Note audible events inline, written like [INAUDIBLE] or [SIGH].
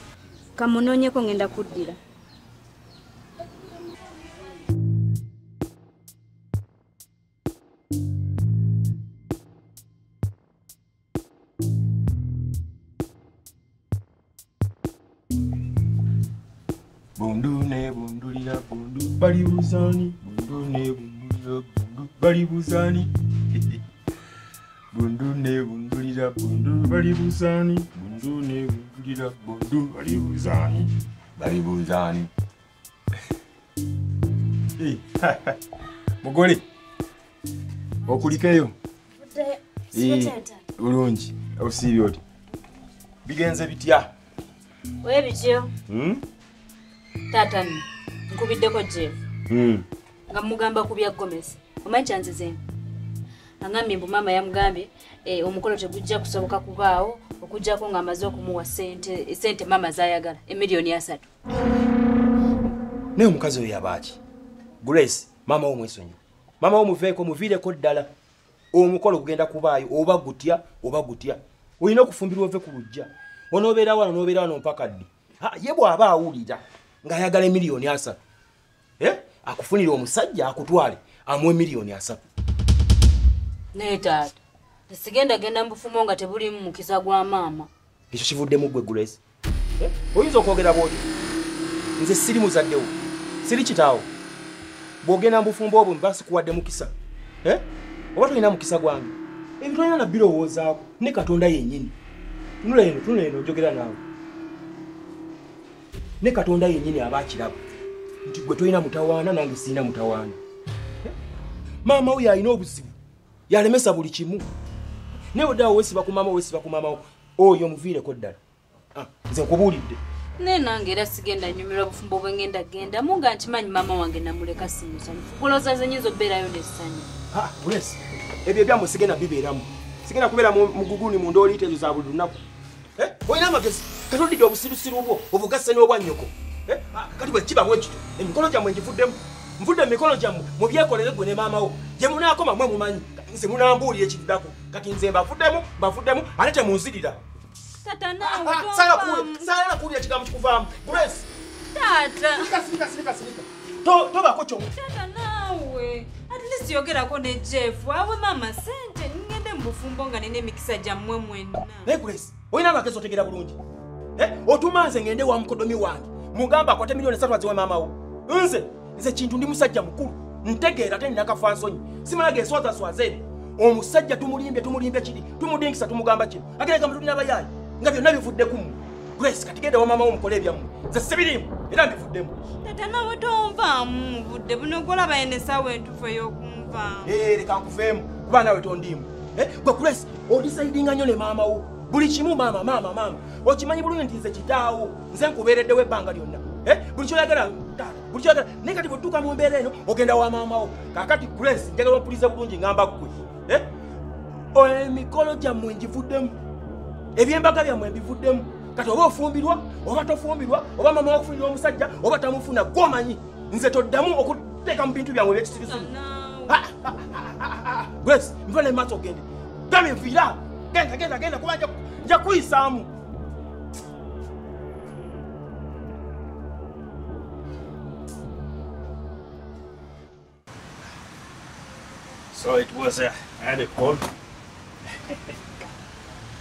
Kamunoonyeko ngenda kuddira. Bundu ne bundulira bundu bali buzani bundu ne bundulira bundu bali buzani [LAUGHS] bundu ne bundulira bundu bali buzani bundu ne bundulira bundu bali buzani bali buzani [LAUGHS] Eh, [LAUGHS] mugole okulikeyo Eh, bulungi. Obusiibye oti? Bigenze bitya? Oye bityo. Hmm? taata nkubiddeko Jeff. Hmm. nga mugamba ku bya Gomez. Omanyi kyanzizeemu. Angambye mbu maama yamugambye eh, omukolo tegujja kusoboka kubaawo okujjako ng'amaze okumuwa sente maama z'ayagala emiliyoni asatu. naye omukazi oyo yabaaki grace maama wo mwesonyiwa. Maama wo muveeko muviireko ddala. Omukolo gugenda kubaayo oba gutya oba gutya. Olina okufumbirwa ove ku lujja onoobeera wano noobeera wano mpaka ddi? Ye bw'aba awulira ng'ayagala emiliyoni asatu Eh? akufunire omusajja akutwale amuwe emiliyoni asatu Naye taata. Tesigenda genda mbufumo nga tebulimu mukisa gwa maama. ekyo kivuddemu gwe grace Eh? oyinza okwogera bwoti nze siri muzaddewo siri kitaawo. Bw'ogenda mubufumbo obwo mba sikuwadde mukisa. Eh? oba tolina mukisa gwange? Ebyo tolina na birowoozaako ne katonda yennyini. Tunula eno tunula eno njogera naawe. Ne katonda yennyini aba akiraba. Nti gwe tolina mutawaana nange sirina mutawaana. Eh? maama wo yalina obuzibu yalemesa buli kimu. Naye oddeawo wesiba ku maama wesiba ku maama wo. Oyo muviireko ddala. Ah, nze nkubuulidde. Naye nange era sigenda nyumirwa bufumbo bwe ngenda gendamu nga nkimanyi maama wange namuleka simusanyufu kulowooza ze nyinza obbeerayo nessanyu. Ah, Grace, ebyo ebyammwe sigenda bibeeramu. Sigenda kubeera mu mu guguni mu ndooliito ezo za buli lunaku. Eh, olina amagezi? Kati olidde obusirusiru bwo obugase n'obwa nnyoko Eh, ah, kati bwe kibamu ekito emikolo gyammwe ngivuddemu nvudde mu mikolo gyammwe mubyekolere gwe ne maama wo. Gye munaakoma mwe mumanyi nze munambuulira ekiddako kati nze mbavuddemu mbavuddemu ate temunzirira. Tovaamu. kuwulira ekigambo kikuvaamu. Grace. Tobako kyomu tata naawe. At least yogerako ne jeff. Awe maama sente ngende mu bufumbo nga nina emikisa gyammwe mwenna. Naye grace olina amagezi otegeera bulungi? Eh, otuma nze ngende wa mukodomi wange. Mugamba akwate miliyoni esatu aziwe maamawo nze nze kintu ndi musajja mukulu ntegeera ate nina kafansonyi simala genswazaswaza ebyo omusajja tumulimbye tumulimbye kiri tumudingisa tumugamba kino ageregamba tulina abayaayi nga byonna bivudde kumu grace kati genda wa maamawo mukole ebyammwe. Nze sibirimu era mbivuddemu tata naawe tonvaamu budde bunogola bayina essaawa entufu ey'okunvaamu. Leka nkuveemu kuba nawe tondiimu. Eh, gwe grace odisaidinga nnyo ne maama wo. Buli kimu maama maama maama. Okimanyi bulungi nti nze kitaawo. Nze nkubeereddewo ebbanga lyonna. Eh, buli kyoyagala buli kyoyagala naye kati bwetuuka mu mbeera eno ogenda wa maama wo? Kaakati grace njagala opuliza bulungi ngamba ggwe Eh, o- emikolo gyammwe ngivuddemu ebyembaga byammwe mbivuddemu. Kati oba ofumbirwa oba tofumbirwa oba mama wakufunira omusajja oba tamufuna gwomanyi nze toddamu okuteeka mu bintu byammwe ebyekisirisiri naawe [LAUGHS] grace nva ne maaso ogende gamye nviira genda genda genda kuba nja- nja kuyisaamu So it was a, I had a call. [LAUGHS]